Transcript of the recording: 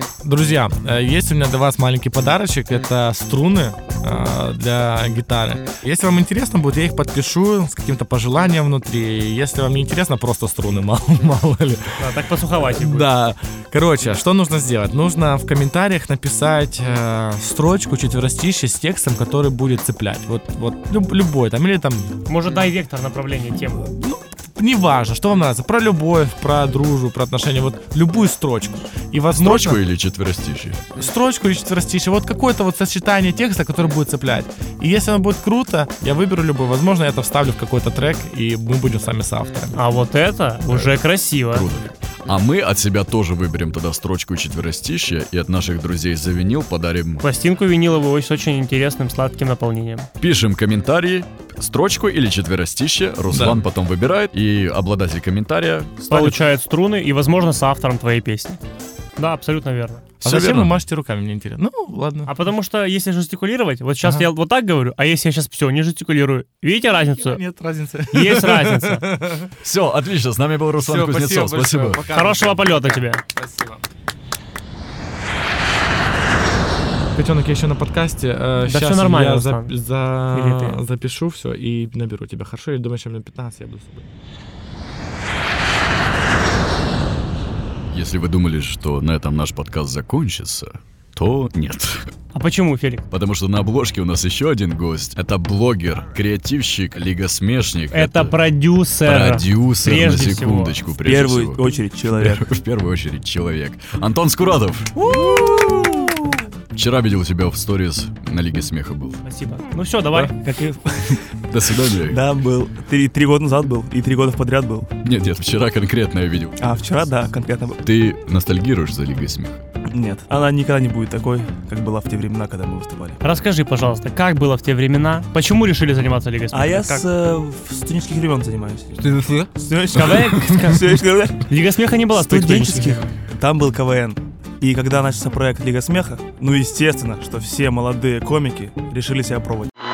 Друзья, э, есть у меня для вас маленький подарочек. Это струны э, для гитары. Если вам интересно будет, я их подпишу с каким-то пожеланием внутри. Если вам не интересно, просто струны, мало, мало ли. Да, так посуховать будет. Да. Короче, а что нужно сделать? Нужно в комментариях написать э, строчку четверостище с текстом, который будет цеплять. Вот, вот люб- любой там или там Может, дай вектор направления темы. неважно, что вам нравится, про любовь, про дружбу, про отношения, вот любую строчку. И возможно Строчку или четверостище? строчку или четверостишие, вот какое-то вот сочетание текста, которое будет цеплять. И если оно будет круто, я выберу любой, возможно, я это вставлю в какой-то трек, и мы будем сами с авторами. А вот это уже красиво. Круто. А мы от себя тоже выберем тогда строчку четверостища и от наших друзей завинил подарим. Пластинку виниловую с очень интересным сладким наполнением. Пишем комментарии, строчку или четверостище. Руслан потом выбирает, и обладатель комментария станет... Получает струны и, возможно, с автором твоей песни. Да, абсолютно верно. А Всё зачем верно. вы машете руками, мне интересно? Ну, ладно. А потому что если жестикулировать, вот сейчас я вот так говорю, а если я сейчас все не жестикулирую, видите разницу? Нет разницы. Есть разница. Все, отлично, с нами был Руслан Всё, Кузнецов. большое. Спасибо. Пока. Хорошего полета тебе. Спасибо. котенок, я еще на подкасте. Э, Да щас всё нормально, Я за, Руслан. за- Или ты? запишу все и наберу тебя. Хорошо, я думаю, чем на 15 я буду с тобой. Если вы думали, что на этом наш подкаст закончится, то нет. А почему, Фелик? Потому что на обложке у нас еще один гость. Это блогер, креативщик, лигосмешник. Это продюсер. продюсер, на прежде всего. секундочку. В прежде первую всего. очередь человек. В первую очередь человек. Антон Скуратов. Вчера видел тебя в сторис на Лиге Смеха был. Спасибо. Ну все, давай. Как и- До свидания. Да, был. Три, три года назад был. И три года подряд был. Нет, нет, вчера конкретно я видел. А вчера, да, конкретно был. Ты ностальгируешь за Лигой Смеха? Нет. Она никогда не будет такой, как была в те времена, когда мы выступали. Расскажи, пожалуйста, как было в те времена? Почему решили заниматься Лигой Смеха? А я Как? с э, в студенческих времен занимаюсь. Студенческих КВН? Лига Смеха не была Студенческих. Там был КВН. И когда начался проект Лига Смеха, ну естественно, что все молодые комики решили себя пробовать.